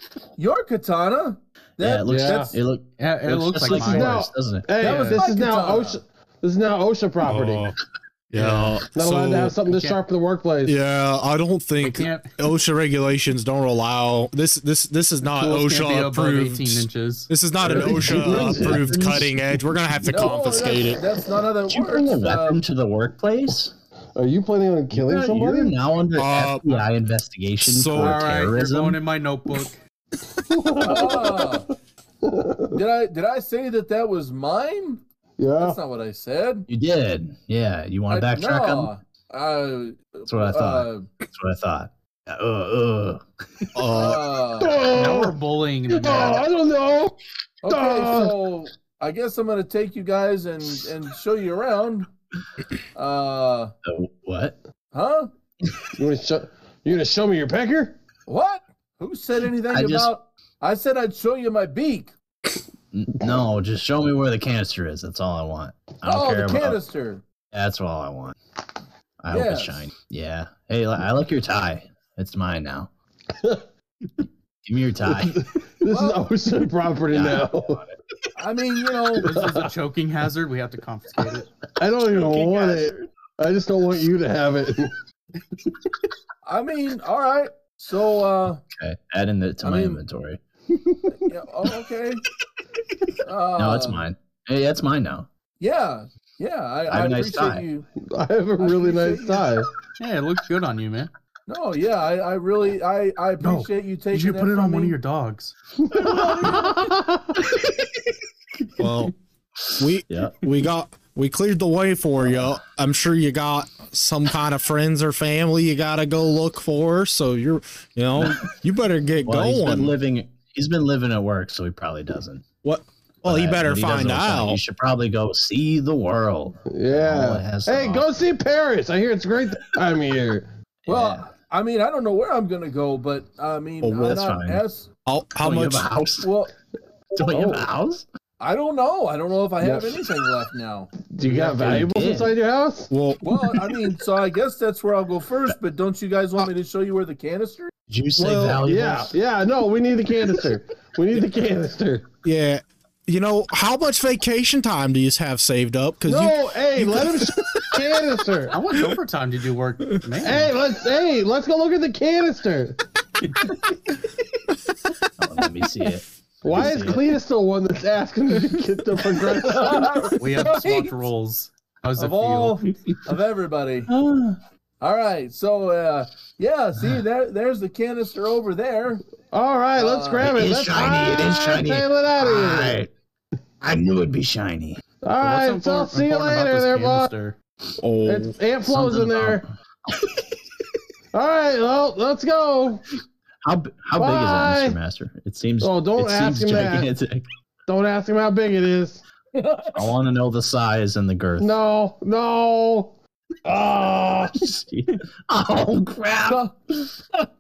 your katana. yeah, it That looks. that's- It, look, Yeah, it, looks, looks just like, like mine. No. yours, doesn't it? Hey, That was this my is now katana. OSHA. This is now OSHA property. Uh, Oh, yeah. Not so, allowed to have something this Yeah. sharp in the workplace. yeah, I don't think Can't, OSHA regulations don't allow this. This this is Uh, not tools can't be OSHA above eighteen approved. inches. This is not an Everything OSHA is- approved cutting edge. We're gonna have to no, confiscate that's, it. That's not how Did you bring a that weapon works. to the workplace? Are you planning on killing Yeah, somebody? You're now under Uh, FBI investigation so- for All right, you're terrorism. going in my notebook. Uh, uh, did I did I say that that was mine? yeah. That's not what I said. you did. Yeah. You want to I- Oh. backtrack on? that? no. Uh, That's what I thought. That's what I thought. Uh, uh, Uh, uh, now we're Oh, bullying oh, the man. I don't know. okay, Duh. so I guess I'm gonna take you guys and and show you around. Uh, uh, what? huh? You want to show? You gonna show me your pecker? What? Who said anything I about? just- I said I'd show you my beak. N- No, just show me where the canister is. That's all I want. I don't Oh, care the about canister. That's all I want. I hope it's Yes. shiny. Yeah. Hey, li- I like your tie. It's mine now. Give me your tie. This Well- is OSHA property Yeah. now. I mean, you know, This is a choking hazard. We have to confiscate it. I don't even want it. I just don't want you to have it. I mean, all right. So, uh, Okay. Add in the to I my mean- inventory. yeah, oh, okay. Uh, No, it's mine. Hey, that's mine now. Yeah, yeah. I, I I, have a nice appreciate tie. you. I have a really nice appreciate tie. Yeah, it looks good on you, man. No, yeah. I, I really, I, I No, appreciate you taking. You should that put it from on one me. of your dogs. Well, we Yeah. we got we cleared the way for you. I'm sure you got some kind of friends or family you gotta go look for. So you're you know you better get Well, he's been going. living. He's been living at work, so he probably doesn't. what? Well, But you I- better when he does find open it, out. You should probably go see the world. All it Yeah. has to Hey, go see Paris. I hear it's great that I'm here. Well, Yeah. Oh, I mean, I don't know where I'm gonna go, but I mean, Well, I'm that's not fine. as How, how Don't you much? have a house? well. Don't you have Oh. a house? I don't know. I don't know if I have Yeah. anything left now. Do you got Yeah, valuables yeah. inside your house? Well, Well, I mean, so I guess that's where I'll go first. But don't you guys want me to show you where the canister? is? Did you say Well, valuables? Yeah, yeah. No, we need the canister. We need the canister. yeah. You know, how much vacation time do you have saved up? Because you, No, hey, let him show the canister. How much overtime did you work, man? Hey, let's hey, let's go look at the canister. Oh, let me see it. Why Let is me see it. Cletus the one that's asking me to get the progression? we have swapped roles. How's it Of feel? all of everybody. All right, so uh, yeah, see there, there's the canister over there. All right, let's Uh, grab it it. is Let's shiny, it is ah, shiny. Tail it out of here. I, I knew it'd be shiny. All right, What's so I'll impor- see you important about later, this there, boss. canister? oh, It's Aunt Flo's in Something there. about- All right, well, let's go. How b- how Bye. big is it, Mr. Master? It seems. Oh, don't it ask seems him that. gigantic. Don't ask him how big it is. I want to know the size and the girth. No, no. Oh, oh crap! So,